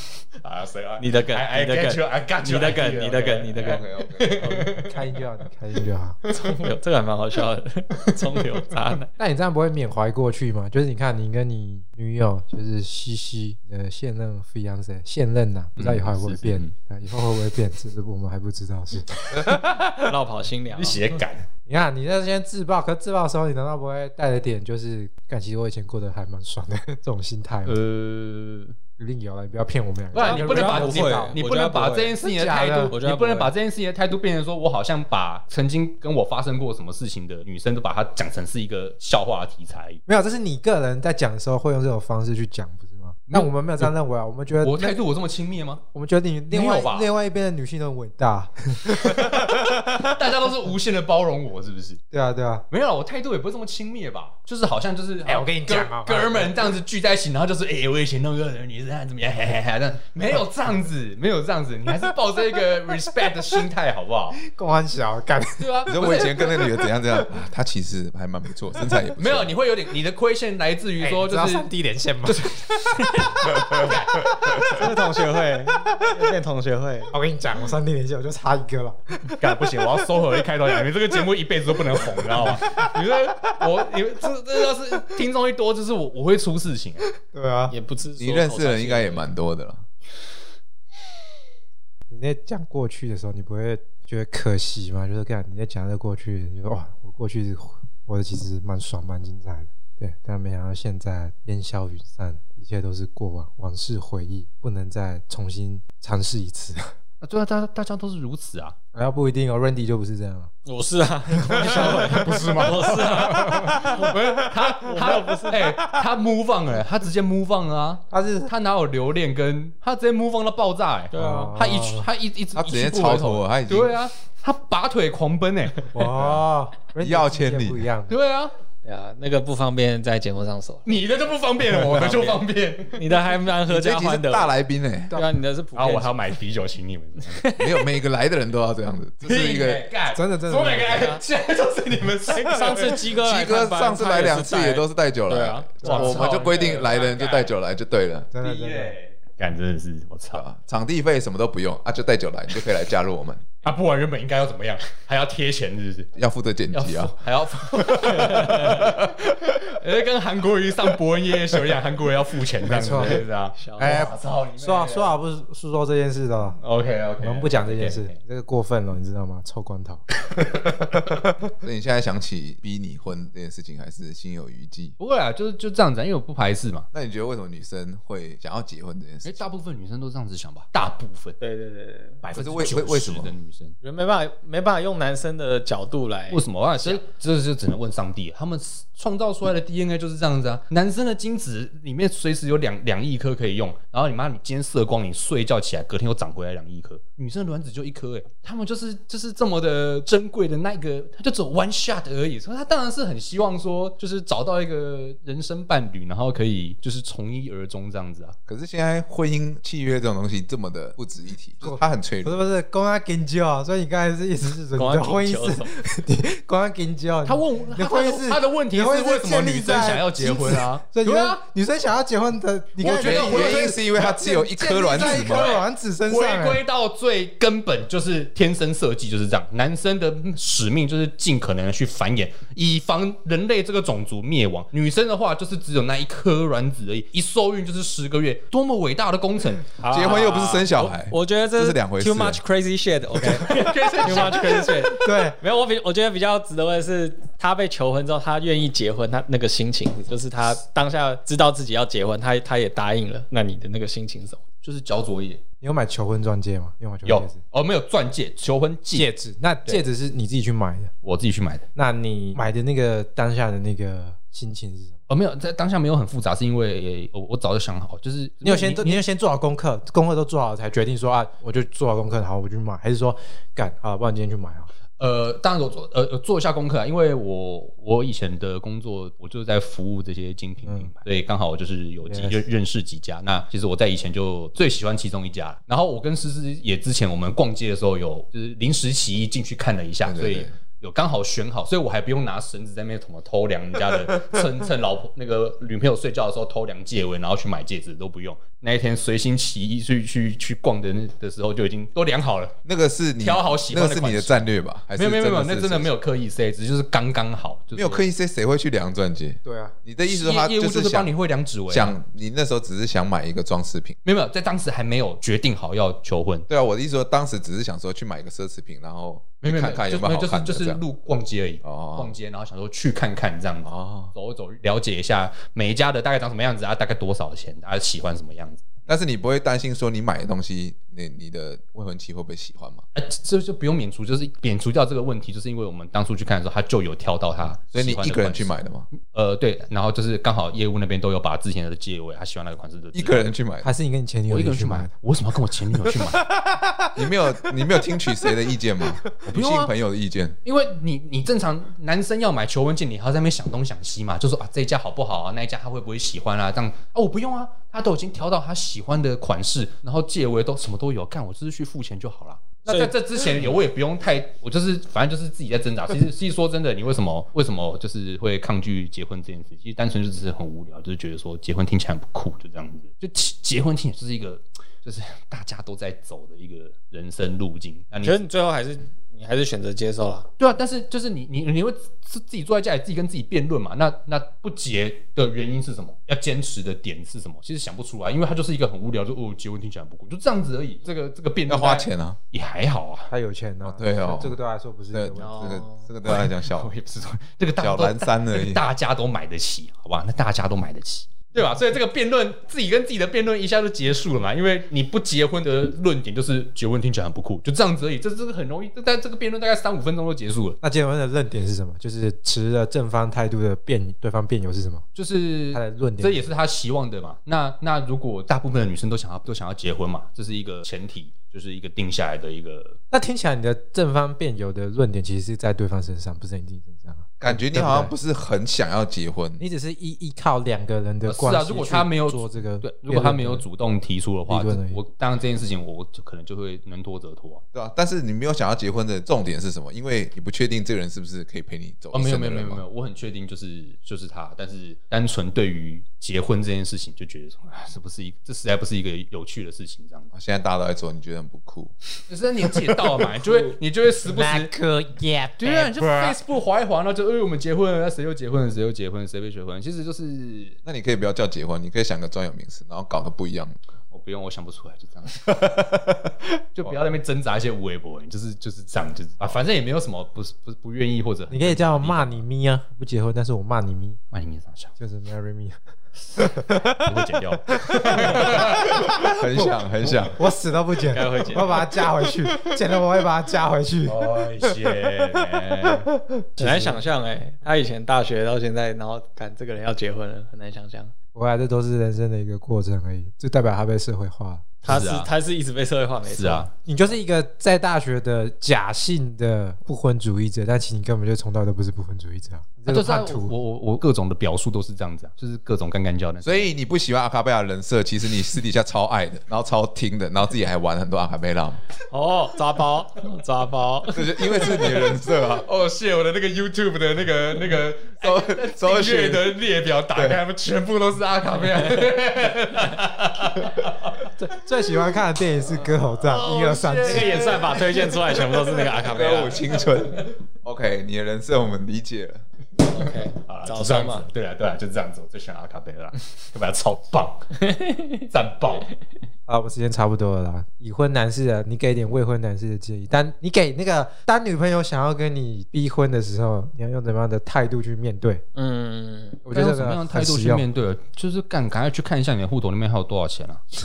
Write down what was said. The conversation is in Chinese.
啊？谁啊？你的梗 I- I 你的 get 梗 you, I got 你 you, 的 I get 梗， you, 你的 okay, 梗，你的梗，开心就好，开心就好。中游这个还蛮好笑的， 中游渣男。那你这样不会缅怀过去吗？就是你看，你跟你女友就是西西你的现任 fiance 现任呐、不知道以后会不会变嗯是是，啊以后会不会变，这是我们还不知道是。绕跑新娘、你写感，你看，你在先自爆，可自爆的时候，你难道不会带着点就是，感其实我以前过得还蛮爽的 这种心态吗？呃。一定有了，你不要骗我们两不个。然你不能把我你觉得不会你我不觉得能把不会这件事情的态真假的度，我觉你得不能不会把这件事情的态度变成说，我好像把曾经跟我发生过什么事情的女生都把它讲成是一个笑话的题材。没有，这是你个人在讲的时候会用这种方式去讲，不是吗？那我们没有这样认为啊，我们觉得我态度我这么轻蔑 吗？我们觉得你另没外有吧另外一边的女性都很伟大， 大家都是无限的包容我，是不是？对啊对啊，没有啦，我态度也不会这么轻蔑吧？就是好像就是，哎我跟你讲啊哥哥们这样子聚在一起，然后就是，哎、我以前那个女生啊怎么样，嘿嘿嘿，但没有这样子，没有这样子，你还是抱着一 个 respect 的心态，好不好？够欢小干。对吧、你说我以前跟那个女的怎样怎样，啊她其实还蛮不错，身材也不错没有，你会有点你的亏欠来自于哎说，就是、 D 连线吗？ 这是同学会，这变同学会，我跟你讲，我三 D 连线我就差一个了。干不行，我要收回一开头讲，你这个节目一辈子都不能红，你知 道吗？你说我，你这这要是听众一多，就是我我会出事情。对啊，也不是你认识的人应该也蛮多的了。你在讲过去的时候，你不会觉得可惜吗？就是看你在讲这过去，你就说哇，我过去我的其实蛮爽蛮精彩的。对，但没想到现在烟消云散，一切都是过往往事回忆，不能再重新尝试一次。啊，对啊，大家大家都是如此啊。然后不一定哦，Randy 就不是这样了。我是啊， 不是吗？我是啊，不是他，他不是，哎、他 move on 了、他直接 move on 了啊，他是他哪有留恋跟他直接 move on 到爆炸、哎、对啊，他一去他一一直他直接一去不回超脱了他已经对啊，他拔腿狂奔哎、哦哇，一药千里不一样。对啊，对啊，那个不方便在节目上说，你的就不方便了，我的就方 便。你的还蛮合这一家集是欢的，大来宾哎，对啊，你的是普然后我遍还要买啤酒请你们，没有每个来的人都要这样子，这是一个。干真的真的怎么每个人现在都是你们三个人上次 鸡哥鸡来哥看班上次来两次也都是带酒对来啊，我我们就规定来的人就带酒来就对了，真啊的真的，耶干真的是我操啊，场地费什么都不用啊，就带酒来，你就可以来加入我们， 啊！不然原本应该要怎么样，还要贴钱是不是？要负责剪辑啊，还要付， 呃，跟韩国瑜上伯恩夜夜秀一样，韩国人要付钱这样子，没错是啊。小哎我操，你说好说好不是是说这件事的哦， OK OK，我们不讲这件事，这个过分了，你知道吗？臭光头。所以你现在想起逼你婚这件事情，还是心有余悸？不会啊，就是就这样子啊，因为我不排斥嘛。那你觉得为什么女生会想要结婚这件因事为情？大部分女生都这样子想吧，大部分对对对对对，百分之为九为为什十么的女生。人没办法没办法用男生的角度来为，什么啊？所以这就只能问上帝，他们创造出来的 DNA 就是这样子啊。男生的精子里面随时有两两亿颗可以用，然后你妈你今天射光，你睡一觉起来，隔天又长回来两亿颗。女生的卵子就一颗哎、他们就是就是这么的珍贵的那一个，他就只有 one shot 而已，所以他当然是很希望说，就是找到一个人生伴侣，然后可以就是从一而终这样子啊。可是现在婚姻契约这种东西这么的不值一提，就是它很脆不弱是。不是，公安跟教，所以你刚才是意思是说你的婚姻公安是，你 公安跟教，他问我你他的婚姻他是他的问题你是的婚姻为什么建立女生在想要结婚啊所以你对看啊女生想要结婚的，你看我觉得原因我原因是因为它只有一颗卵子建立在一颗嘛。卵子身上回欸，归到最根本，就是天生设计就是这样。男生的使命就是尽可能的去繁衍，以防人类这个种族灭亡。女生的话就是只有那一颗卵子而已，一受孕就是十个月，多么伟大的工程！嗯结婚又不是生小孩，我觉得这这是两回事 Too much crazy shit，OK，Too much crazy shit。对，没有，我比我觉得比较值得问的是，他被求婚之后，他愿意结婚，他那个心情，就是他当下知道自己要结婚，他他也答应了。那你的那个心情是什么？就是焦灼夜你有买求婚钻戒吗？你有买求有婚戒指？哦，没有钻戒，求婚戒，戒指，那戒指是你自己去买的，我自己去买的。那你买的那个当下的那个心情是什么？哦，没有，在当下没有很复杂，是因为呃我我早就想好，就是你有先做，你有先做好功课，功课都做好了才决定说啊，我就做好功课，好我就去买，还是说干啊，不然今天去买啊？呃，当然我做呃呃做一下功课啊，因为我我以前的工作我就是在服务这些精品品牌，嗯所以刚好我就是有几 Yes 认认识几家。那其实我在以前就最喜欢其中一家了。然后我跟思思也之前我们逛街的时候有就是临时起意进去看了一下，对对所以对。有刚好选好，所以我还不用拿绳子在那边什么偷量人 家的，趁趁老婆那个女朋友睡觉的时候偷量戒围，然后去买戒指都不用。那一天随心起意去去去逛的那的时候就已经都量好了，那个是你挑好喜欢那个的是你款的式战略吧？还是没有没有没有，是那真的没有刻意塞，只是就是刚刚好，就是没有刻意塞，谁会去量钻戒？对啊，你的意思说业他业务是是帮想你会量指纹啊，想你那时候只是想买一个装饰品。没有没有，在当时还没有决定好要求婚，对啊，我的意思说，当时只是想说去买一个奢侈品，然后没去有没有看看有没没有好有就看是的这就是样。路逛街而已，哦逛街然后想说去看看这样子，哦，走一走了解一下每一家的大概长什么样子啊，大概多少钱，大家喜欢什么样子，但是你不会担心说你买的东西，你你的未婚妻会不会喜欢吗？啊，这这就不用免除，就是免除掉这个问题，就是因为我们当初去看的时候，他就有挑到他，所以你一个人去，买的吗？呃对，然后就是刚好业务那边都有把之前的戒尾，他喜欢那个款式的，一个人去买 的，还是你跟你前女友我一个起人去去买的的，我为什么要跟我前女友去买？你没有你没有听取谁的意见吗？女 不用啊性朋友的意见。因为你你正常男生要买求婚戒，你还要在那边想东想西嘛，就说啊这一家好不好啊，那一家他会不会喜欢啊？这样啊我不用啊，他都已经挑到他喜欢的款式，然后戒围都什么都有，干我就是去付钱就好了。那所以在这之前，我也不用太，我就是反正就是自己在挣扎。其实，其实说真的，你为什么为什么就是会抗拒结婚这件事？其实单纯就只是很无聊，就是觉得说结婚听起来很不酷，就这样子。就其结婚听起来就是一个，就是大家都在走的一个人生路径。那你觉得你最后还是你还是选择接受了。对啊，但是就是你你你会自自己坐在家里自己跟自己辩论嘛？那那不结的原因是什么？要坚持的点是什么？其实想不出来，因为它就是一个很无聊，就哦结婚听起来很不酷，就这样子而已。这个这个辩要论花钱啊！也还好啊，他有钱呢、啊哦对哦这个对他来说不是一个对，这问题。哦个这个对他来讲小 我也不知道这个大小都蓝山而这已个。大家都买得起啊。好吧，那大家都买得起，对吧？所以这个辩论自己跟自己的辩论一下就结束了嘛，因为你不结婚的论点就是结婚听起来很不酷，就这样子而已。这这个很容易，这但这个辩论大概三五分钟就结束了，那结婚的论点是什么？就是持了正方态度的辩对方辩友是什么？就是他的论点这也是他希望的嘛。那那如果大部分的女生都想要都想要结婚嘛，这是一个前提，就是一个定下来的一个那听起来你的正方辩友的论点其实是在对方身上，不是在你自己身上啊。感觉你好像不是很想要结婚，你只是依依靠两个人的是关系去、啊，如果他没有做这个辩论对的，，如果他没有主动提出的话理论而，已我当然这件事情我就可能就会能拖则拖啊。对吧、但是你没有想要结婚的重点是什么？因为你不确定这个人是不是可以陪你走哦，一没有生没的有没人有没嘛。有，我很确定就是就是他，但是单纯对于结婚这件事情就觉得说，哎，这不是一这实在不是一个有趣的事情， 这样子。啊现在大家都在做，你觉得很不酷？就是年纪也到了嘛，你就会你就会时不 时。可耶，对啊，你就 Facebook 划一划，然后就哎、我们结婚了，那谁又结婚了，谁又结婚了，谁被结婚了？其实就是那你可以不要叫结婚，你可以想个专有名词，然后搞个不一 样的。我不用，我想不出来，就这样子， 就不要在那边挣扎一些无微博，就是就是这样，就是啊，反正也没有什么不是不是不愿意或者你可以叫我骂你咪啊，不结婚，但是我骂你咪，万一你咋想，就是 marry me， 不会剪 掉，很想很想，我死都不剪，该会剪我要把它加回 去，剪了我会把它加回去。哦哎谢，很难想象哎、他以前大学到现在，然后看这个人要结婚了，很难想象。我来这都是人生的一个过程而已，这代表他被社会化了。他是是啊他是一直被社会化，没错。是啊，，你就是一个在大学的假性的不婚主义者，但其实你根本就从到尾都不是不婚主义者啊，你这就个是啊叛我徒。我我各种的表述都是这样子啊，就是各种干干叫的，所以你不喜欢阿卡贝拉人设，其实你私底下超爱的，然后超听的，然后自己还玩很多阿卡贝拉嘛，哦，抓包，抓包。这就因为是你的人设啊。 哦，谢我的那个 YouTube 的那个哎那个搜搜寻列表打开，他们全部都是阿卡贝拉， 最最喜欢看的电影是《歌喉战》Oh，一二三那个季，演算法推荐出来，全部都是那个阿卡贝歌拉舞。哦青春，OK，你的人设我们理解了。 OK，好了，早就这上样嘛子，，对啊对啊，就这样子，我最喜欢阿卡贝拉，对吧？超 棒，赞爆。啊，我时间差不多了啦。已婚男士的，啊你给点未婚男士的建议，但你给那个当女朋友想要跟你逼婚的时候，你要用怎么样的态度去面对？嗯，我觉得用这什个么样的态很度实去用面对？就是赶赶快去看一下你的户头里面还有多少钱啊？